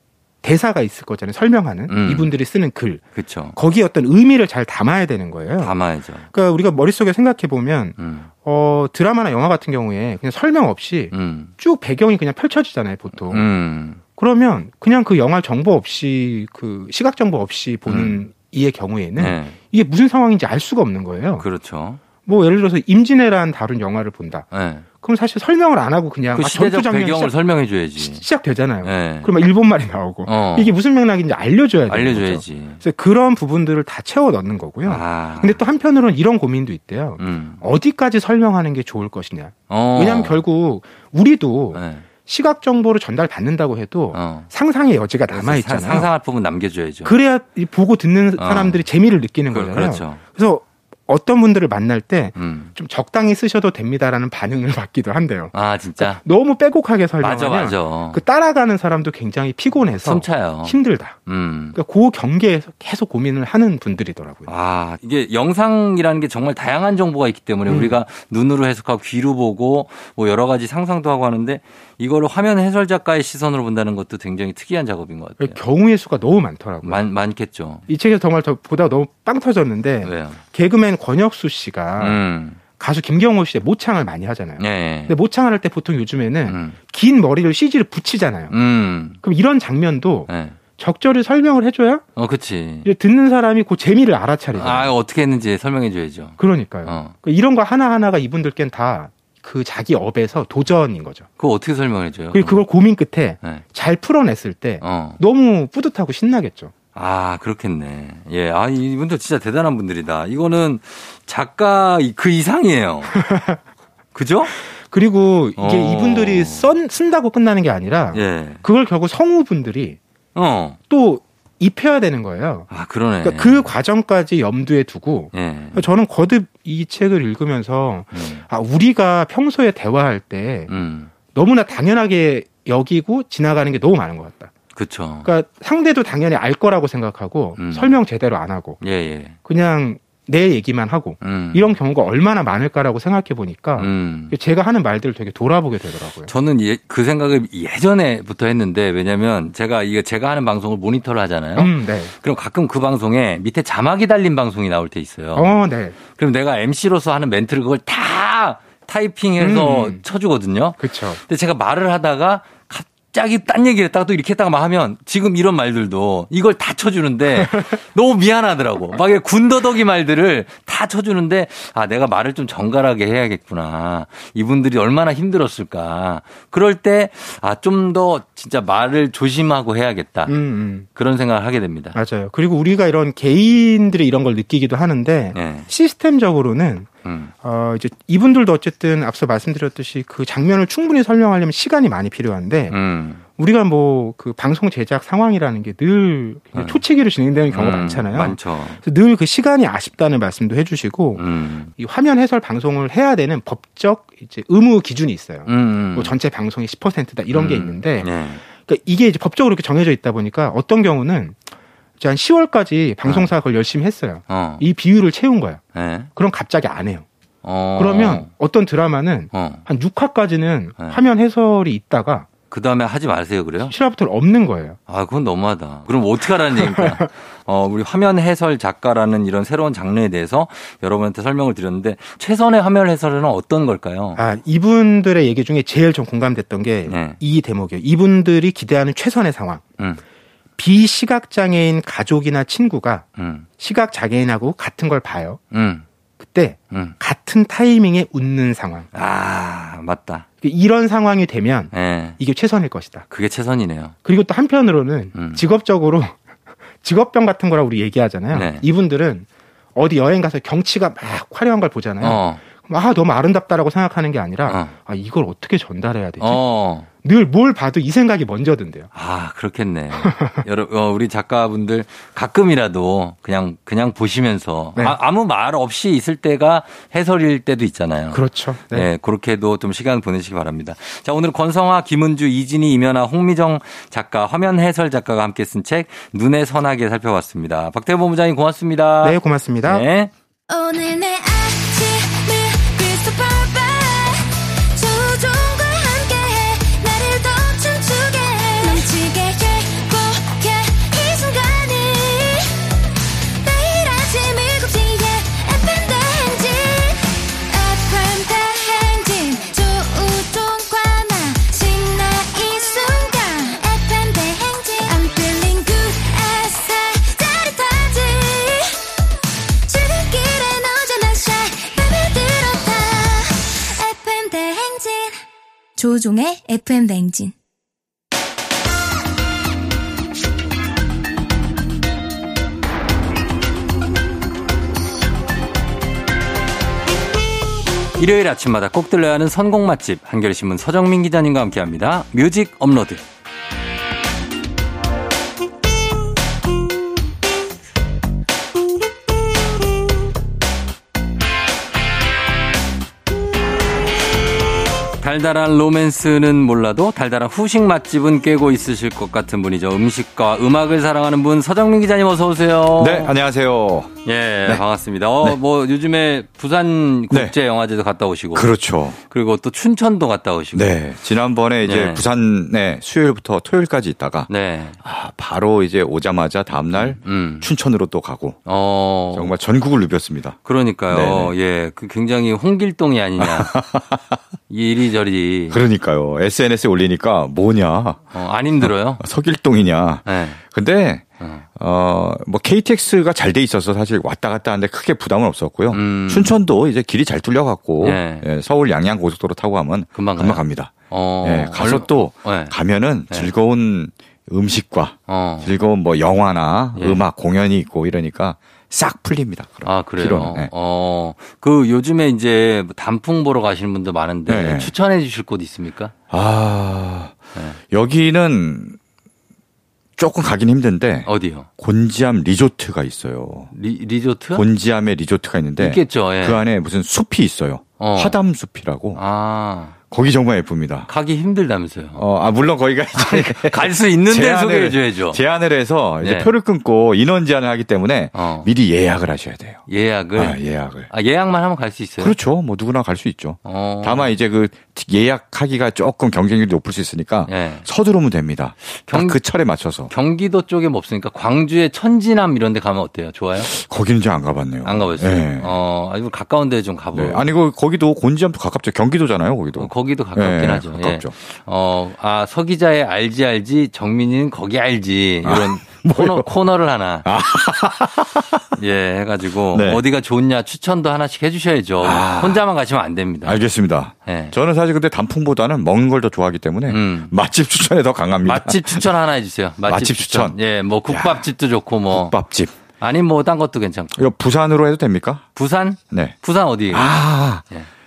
대사가 있을 거잖아요. 설명하는 음. 이분들이 쓰는 글 그렇죠. 거기에 어떤 의미를 잘 담아야 되는 거예요. 담아야죠. 그러니까 우리가 머릿속에 생각해 보면 음. 어, 드라마나 영화 같은 경우에 그냥 설명 없이 음. 쭉 배경이 그냥 펼쳐지잖아요, 보통. 음. 그러면 그냥 그 영화 정보 없이 그 시각 정보 없이 보는 이의 경우에는 음. 네. 이게 무슨 상황인지 알 수가 없는 거예요. 그렇죠. 뭐 예를 들어서 임진왜란 다룬 영화를 본다. 예. 그럼 사실 설명을 안 하고 그냥 그 아, 시대적 전투 장면이 배경을 시작, 설명해 줘야지. 되잖아요 예. 그러면 일본 말이 나오고 어. 이게 무슨 맥락인지 알려줘야 되는 거죠. 알려줘야지. 그래서 그런 부분들을 다 채워 넣는 거고요. 아. 근데 또 한편으로는 이런 고민도 있대요. 음. 어디까지 설명하는 게 좋을 것이냐. 어. 왜냐하면 결국 우리도 예. 시각 정보를 전달 받는다고 해도 어. 상상의 여지가 뭐 남아 상- 있잖아요. 상상할 부분 남겨줘야죠. 그래야 이 보고 듣는 어. 사람들이 재미를 느끼는 그- 거잖아요. 그렇죠. 그래서 어떤 분들을 만날 때 좀 음. 적당히 쓰셔도 됩니다라는 반응을 받기도 한대요. 아 진짜 너무 빼곡하게 맞아 설명하면 맞아 그 따라가는 사람도 굉장히 피곤해서 숨차요. 어. 힘들다. 음. 그러니까 그 경계에서 계속 고민을 하는 분들이더라고요. 아 이게 영상이라는 게 정말 다양한 정보가 있기 때문에 음. 우리가 눈으로 해석하고 귀로 보고 뭐 여러 가지 상상도 하고 하는데 이거를 화면 해설 작가의 시선으로 본다는 것도 굉장히 특이한 작업인 것 같아요. 그 경우의 수가 너무 많더라고요. 예. 많 많겠죠. 이 책에서 정말 저 보다 너무 빵 터졌는데 왜요? 개그맨 권혁수 씨가 네. 음. 가수 김경호 씨의 모창을 많이 하잖아요. 예, 예. 근데 모창을 할 때 보통 요즘에는 음. 긴 머리를 CG를 붙이잖아요. 음. 그럼 이런 장면도 예. 적절히 설명을 해줘야 어 그렇지. 이제 듣는 사람이 그 재미를 알아차리죠. 아 어떻게 했는지 설명해 줘야죠. 그러니까요. 어. 그 이런 거 하나하나가 이분들께는 다 그 자기 업에서 도전인 거죠. 그거 어떻게 설명해 줘요? 그리고 그걸 고민 끝에 예. 잘 풀어냈을 때 그러니까 어. 너무 뿌듯하고 신나겠죠. 아, 그렇겠네. 예. 아, 이분들 진짜 대단한 분들이다. 이거는 작가 이- 그 이상이에요. 그죠? 그리고 이게 어. 이분들이 썬, 쓴다고 끝나는 게 아니라 예. 그걸 결국 성우분들이 어. 또 입혀야 되는 거예요. 아, 그러네. 그러니까 그 과정까지 염두에 두고 예. 저는 거듭 이 책을 읽으면서 음. 아, 우리가 평소에 대화할 때 음. 너무나 당연하게 여기고 지나가는 게 너무 많은 것 같다. 그쵸. 그러니까 상대도 당연히 알 거라고 생각하고 음. 설명 제대로 안 하고 예, 예. 그냥 내 얘기만 하고 음. 이런 경우가 얼마나 많을까라고 생각해 보니까 음. 제가 하는 말들을 되게 돌아보게 되더라고요. 저는 예, 그 생각을 예전에부터 했는데 왜냐면 제가 이거 제가 하는 방송을 모니터를 하잖아요. 음, 네. 그럼 가끔 그 방송에 밑에 자막이 달린 방송이 나올 때 있어요. 어, 네. 그럼 내가 MC로서 하는 멘트를 그걸 다 타이핑해서 음. 쳐주거든요. 그렇죠. 근데 제가 말을 하다가 갑자기 딴 얘기를 했다가 또 이렇게 했다가 막 하면 지금 이런 말들도 이걸 다 쳐주는데 너무 미안하더라고. 막 이렇게 군더더기 말들을 다 쳐주는데 아, 내가 말을 좀 정갈하게 해야겠구나. 이분들이 얼마나 힘들었을까. 그럴 때 아, 좀 더 진짜 말을 조심하고 해야겠다. 음, 음. 그런 생각을 하게 됩니다. 맞아요. 그리고 우리가 이런 개인들의 이런 걸 느끼기도 하는데 네. 시스템적으로는 음. 어 이제 이분들도 어쨌든 앞서 말씀드렸듯이 그 장면을 충분히 설명하려면 시간이 많이 필요한데 음. 우리가 뭐 그 방송 제작 상황이라는 게 늘 음. 초치기로 진행되는 경우가 음, 많잖아요. 많죠. 늘 그 시간이 아쉽다는 말씀도 해주시고 음. 이 화면 해설 방송을 해야 되는 법적 이제 의무 기준이 있어요. 음. 뭐 전체 방송의 10%다 이런 게 음. 있는데 예. 그러니까 이게 이제 법적으로 이렇게 정해져 있다 보니까 어떤 경우는 이제 한 10월까지 아. 방송사가 그걸 열심히 했어요. 어. 이 비율을 채운 거야. 예. 그럼 갑자기 안 해요. 어. 그러면 어떤 드라마는 어. 한 6화까지는 네. 화면 해설이 있다가 그 다음에 하지 마세요 그래요? 실화부터는 없는 거예요. 아, 그건 너무하다. 그럼 어떡하라는 얘기입니까? 어, 우리 화면 해설 작가라는 이런 새로운 장르에 대해서 여러분한테 설명을 드렸는데 최선의 화면 해설은 어떤 걸까요? 아, 이분들의 얘기 중에 제일 좀 공감됐던 게 이 네. 대목이에요. 이분들이 기대하는 최선의 상황. 음, 비시각장애인 가족이나 친구가 음, 시각장애인하고 같은 걸 봐요. 음, 그때 음. 같은 타이밍에 웃는 상황. 그러니까 아, 맞다. 이런 상황이 되면 예. 이게 최선일 것이다. 그게 최선이네요. 그리고 또 한편으로는 음. 직업적으로 직업병 같은 거라 우리 얘기하잖아요. 네. 이분들은 어디 여행 가서 경치가 막 화려한 걸 보잖아요. 어, 그럼 아 너무 아름답다라고 생각하는 게 아니라 어. 아 이걸 어떻게 전달해야 되지? 어. 늘 뭘 봐도 이 생각이 먼저 든대요. 아, 그렇겠네. 여러 어, 우리 작가분들 가끔이라도 그냥 그냥 보시면서 네. 아, 무말 없이 있을 때가 해설일 때도 있잖아요. 그렇죠. 네. 그렇게도 좀 시간 보내시기 바랍니다. 자, 오늘 권성화, 김은주, 이진희, 이면아, 홍미정 작가, 화면 해설 작가가 함께 쓴 책 눈의 선하게 살펴봤습니다. 박태호 본부장님 고맙습니다. 네, 고맙습니다. 네. 오늘 내 아침을 Crystal Purple 조종과 함께해 나를 더 춤추게 해 넘치게 행복해 이 순간이 매일 아침 7시에 FM 대행진 FM 대행진 조우종과 나 신나 이 순간 FM 대행진 I'm feeling good as I 짜릿하지 출근길에 너전한 샤이 맘에 들었다 FM 대행진 조종의 FM 대행진 일요일 아침마다 꼭 들러야 하는 선곡 맛집 한겨레신문 서정민 기자님과 함께합니다. 뮤직 업로드. 달달한 로맨스는 몰라도 달달한 후식 맛집은 깨고 있으실 것 같은 분이죠. 음식과 음악을 사랑하는 분 서정민 기자님 어서 오세요. 네, 안녕하세요. 네. 예, 반갑습니다. 어, 뭐 요즘에 부산 국제 영화제도 갔다 오시고 그렇죠. 그리고 또 춘천도 갔다 오시고. 네. 지난번에 이제 네. 부산에 수요일부터 토요일까지 있다가 네. 아, 바로 이제 오자마자 다음날 음. 춘천으로 또 가고 어. 정말 전국을 누볐습니다. 그러니까요. 예. 그 굉장히 홍길동이 아니냐. 이리저리. 그렇죠. 그러니까요. SNS에 올리니까 뭐냐. 어, 안 힘들어요? 서길동이냐. 네. 근데 어. 어, 뭐 KTX가 잘 돼 있어서 사실 왔다 갔다 하는데 크게 부담은 없었고요. 음. 춘천도 이제 길이 잘 뚫려 갖고 네. 예, 서울 양양 고속도로 타고 가면 금방 가요? 갑니다. 어. 예, 가서 얼- 또 네. 가면은 네. 즐거운 음식과 어. 즐거운 뭐 영화나 예. 음악 공연이 있고 이러니까 싹 풀립니다. 그럼. 아, 그래요? 피로는, 예. 어. 그 요즘에 이제 단풍 보러 가시는 분들 많은데 네. 추천해 주실 곳 있습니까? 아, 네. 여기는 조금 가긴 힘든데 어디요? 곤지암 리조트가 있어요. 리, 리조트? 곤지암에 리조트가 있는데 있겠죠. 예. 그 안에 무슨 숲이 있어요. 어. 화담 숲이라고. 아. 거기 정말 예쁩니다. 가기 힘들다면서요. 어, 아 물론 거기가 이제 갈 수 네. 있는데 제안을- 소개해 줘야죠. 제안을 해서 이제 네. 표를 끊고 인원 제한을 하기 때문에 어. 미리 예약을 하셔야 돼요. 예약을. 아, 예약을. 아, 예약만 하면 갈 수 있어요. 그렇죠. 뭐 누구나 갈 수 있죠. 어. 다만 이제 그 예약하기가 조금 경쟁률이 높을 수 있으니까 예. 서두르면 됩니다. 경- 딱 그 철에 맞춰서 경기도 쪽에 뭐 없으니까 광주의 천진암 이런 데 가면 어때요? 좋아요? 거기는 이제 안 가봤네요. 안 가봤어요. 예. 어, 아니 가까운 데 좀 가보. 네. 아니 그 거기도 곤지암도 가깝죠. 경기도잖아요. 거기도. 어, 거기도 가깝긴 예, 하죠. 가깝죠. 예. 어, 아, 서기자의 알지 알지, 정민이는 거기 알지. 아, 이런 코너, 코너를 하나. 예, 해가지고. 네. 아. 어디가 좋냐 추천도 하나씩 해주셔야죠. 혼자만 가시면 안 됩니다. 알겠습니다. 네. 예. 저는 사실 근데 단풍보다는 먹는 걸 더 좋아하기 때문에 음. 맛집 추천에 더 강합니다. 맛집 추천 하나 해주세요. 맛집, 맛집 추천. 예, 뭐 국밥집도 좋고 뭐. 국밥집. 아니, 뭐, 딴 것도 괜찮고. 이거 부산으로 해도 됩니까? 부산? 네. 부산 어디? 아. 예.